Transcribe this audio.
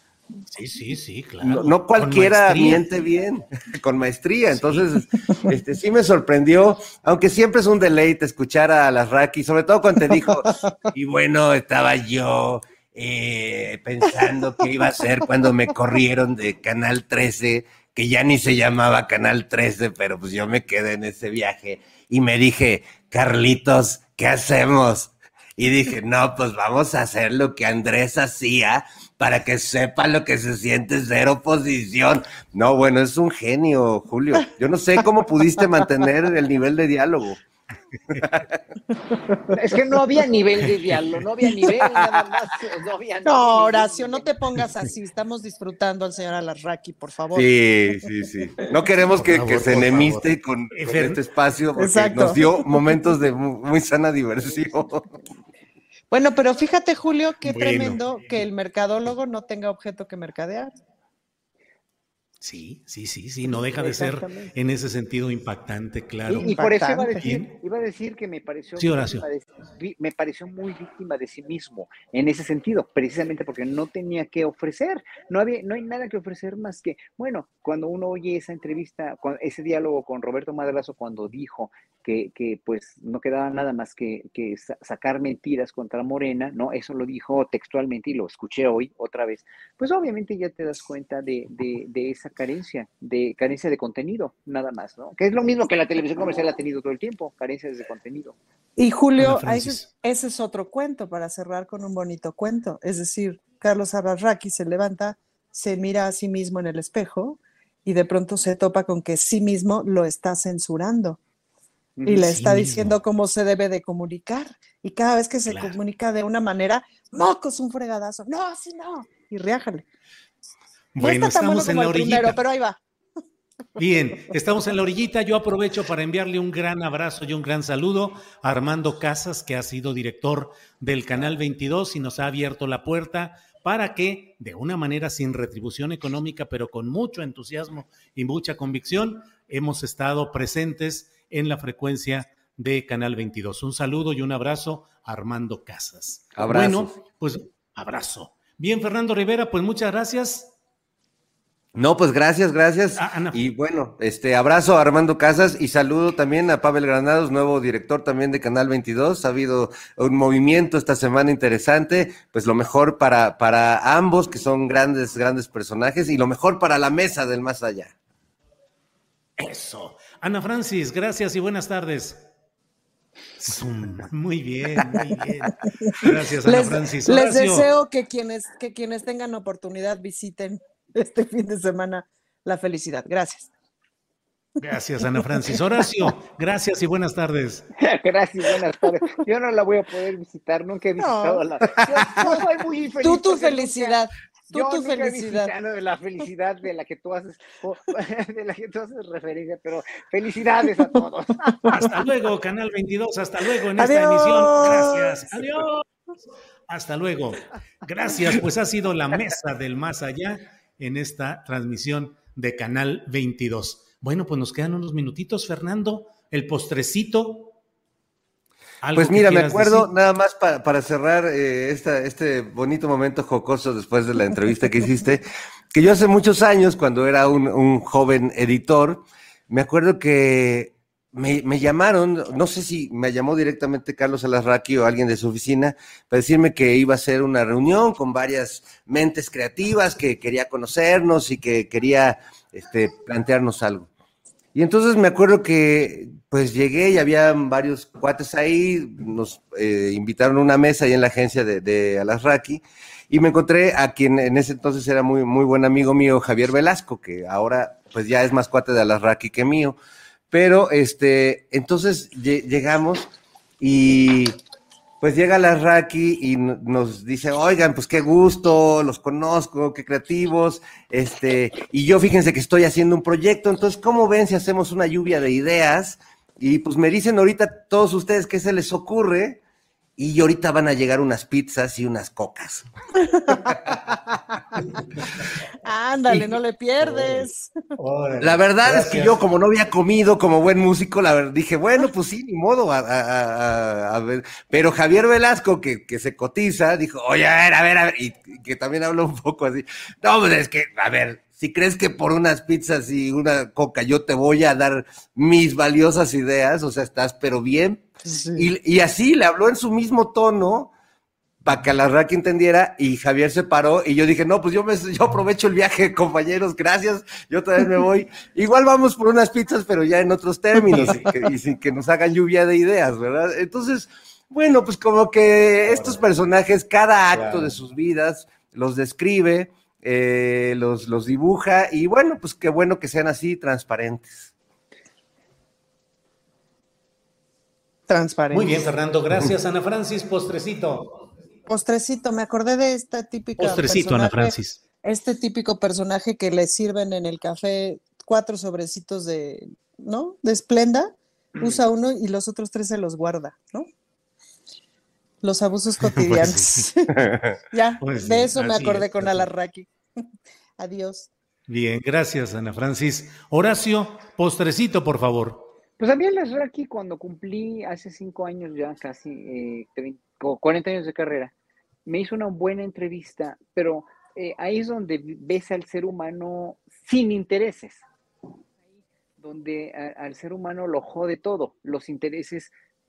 Sí, sí, sí, claro. No, no cualquiera miente bien, con maestría. Entonces, sí. este sí me sorprendió, aunque siempre es un deleite escuchar a las Raki, sobre todo cuando te dijo, y bueno, estaba yo eh, pensando qué iba a hacer cuando me corrieron de Canal 13, que ya ni se llamaba Canal 13, pero pues yo me quedé en ese viaje y me dije, Carlitos, ¿qué hacemos? Y dije, no, pues vamos a hacer lo que Andrés hacía para que sepa lo que se siente ser oposición. No, bueno, es un genio, Julio. Yo no sé cómo pudiste mantener el nivel de diálogo. Es que no había nivel de diálogo, no había nivel, nada más. No, había no Horacio, no te pongas así. Estamos disfrutando al señor Alarraqui, por favor. Sí, sí, sí. No queremos que, favor, que se enemiste con, con, este espacio porque Exacto. nos dio momentos de muy, muy sana diversión. Bueno, pero fíjate, Julio, qué bueno. tremendo que el mercadólogo no tenga objeto que mercadear. Sí, sí, sí, sí, no deja de ser en ese sentido impactante, claro. Y, y por eso iba a, decir, iba a decir que me pareció, sí, Horacio. De, me pareció muy víctima de sí mismo en ese sentido, precisamente porque no tenía que ofrecer, no había, no hay nada que ofrecer más que, bueno, cuando uno oye esa entrevista, ese diálogo con Roberto Madrazo cuando dijo que, que pues no quedaba nada más que, que sacar mentiras contra Morena, ¿no? Eso lo dijo textualmente y lo escuché hoy otra vez. Pues obviamente ya te das cuenta de, de, de esa carencia, de carencia de contenido, nada más, ¿no? Que es lo mismo que la televisión comercial ha tenido todo el tiempo, carencias de contenido. Y Julio, ese, ese, es otro cuento para cerrar con un bonito cuento. Es decir, Carlos Arrarraqui se levanta, se mira a sí mismo en el espejo y de pronto se topa con que sí mismo lo está censurando y le está diciendo mismo. cómo se debe de comunicar. Y cada vez que se claro. comunica de una manera, mocos, un fregadazo, no, así no, y riájale. Bueno, no está tan estamos bueno en la orillita. Primero, pero ahí va. Bien, estamos en la orillita. Yo aprovecho para enviarle un gran abrazo y un gran saludo a Armando Casas, que ha sido director del Canal 22 y nos ha abierto la puerta para que, de una manera sin retribución económica, pero con mucho entusiasmo y mucha convicción, hemos estado presentes en la frecuencia de Canal 22. Un saludo y un abrazo a Armando Casas. Abrazo. Bueno, pues abrazo. Bien, Fernando Rivera, pues muchas gracias. No, pues gracias, gracias. Ah, Ana. Y bueno, este abrazo a Armando Casas y saludo también a Pavel Granados, nuevo director también de Canal 22. Ha habido un movimiento esta semana interesante, pues lo mejor para, para ambos, que son grandes, grandes personajes, y lo mejor para la mesa del más allá. Eso. Ana Francis, gracias y buenas tardes. Muy bien, muy bien. Gracias, Ana les, Francis. Les deseo que quienes, que quienes tengan oportunidad visiten este fin de semana la felicidad. Gracias. Gracias, Ana Francis. Horacio, gracias y buenas tardes. Gracias, buenas tardes. Yo no la voy a poder visitar, nunca he visitado no. la. Yo, yo, soy muy feliz. Tú tu felicidad. Tú yo tu felicidad. de la felicidad de la que tú haces, de la que tú haces referencia, pero felicidades a todos. Hasta luego, Canal 22, hasta luego en esta Adiós. emisión. Gracias. Adiós. Hasta luego. Gracias, pues ha sido la mesa del más allá en esta transmisión de Canal 22. Bueno, pues nos quedan unos minutitos, Fernando. El postrecito. Pues mira, me acuerdo nada más para, para cerrar eh, esta, este bonito momento jocoso después de la entrevista que hiciste, que yo hace muchos años, cuando era un, un joven editor, me acuerdo que me, llamaron, no sé si me llamó directamente Carlos Alasraqui o alguien de su oficina para decirme que iba a ser una reunión con varias mentes creativas que quería conocernos y que quería este, plantearnos algo. Y entonces me acuerdo que pues llegué y había varios cuates ahí, nos eh, invitaron a una mesa ahí en la agencia de, de Alasraqui y me encontré a quien en ese entonces era muy, muy buen amigo mío, Javier Velasco, que ahora pues ya es más cuate de Alasraqui que mío. Pero este, entonces llegamos y pues llega la Raki y nos dice, oigan, pues qué gusto, los conozco, qué creativos, este, y yo fíjense que estoy haciendo un proyecto, entonces, ¿cómo ven si hacemos una lluvia de ideas? Y pues me dicen ahorita todos ustedes qué se les ocurre, y ahorita van a llegar unas pizzas y unas cocas. Ándale, no le pierdes. La verdad es que yo, como no había comido como buen músico, la verdad dije, bueno, pues sí, ni modo. A, ver. Pero Javier Velasco, que, que, se cotiza, dijo, oye, a ver, a ver, a ver, y, que también habló un poco así. No, pues es que, a ver, si crees que por unas pizzas y una coca yo te voy a dar mis valiosas ideas, o sea, estás pero bien. Y, y, así le habló en su mismo tono para que la entendiera y Javier se paró y yo dije, no, pues yo, me, yo aprovecho el viaje, compañeros, gracias, yo también me voy. Igual vamos por unas pizzas, pero ya en otros términos y, que, y sin que nos hagan lluvia de ideas, ¿verdad? Entonces, bueno, pues como que estos personajes, cada acto de sus vidas los describe eh, los, los dibuja y bueno, pues qué bueno que sean así transparentes. Transparente. Muy bien, Fernando, gracias. Ana Francis, postrecito. Postrecito, me acordé de esta típica. Postrecito, Ana Francis. Este típico personaje que le sirven en el café cuatro sobrecitos de, ¿no? De esplenda, usa uno y los otros tres se los guarda, ¿no? Los abusos pues cotidianos. ya, pues de eso me acordé con Alarraqui. Adiós. Bien, gracias, Ana Francis. Horacio, postrecito, por favor. Pues a mí Alarraqui, cuando cumplí hace cinco años ya, casi eh, 40 años de carrera, me hizo una buena entrevista, pero eh, ahí es donde ves al ser humano sin intereses donde al ser humano lo jode todo, los intereses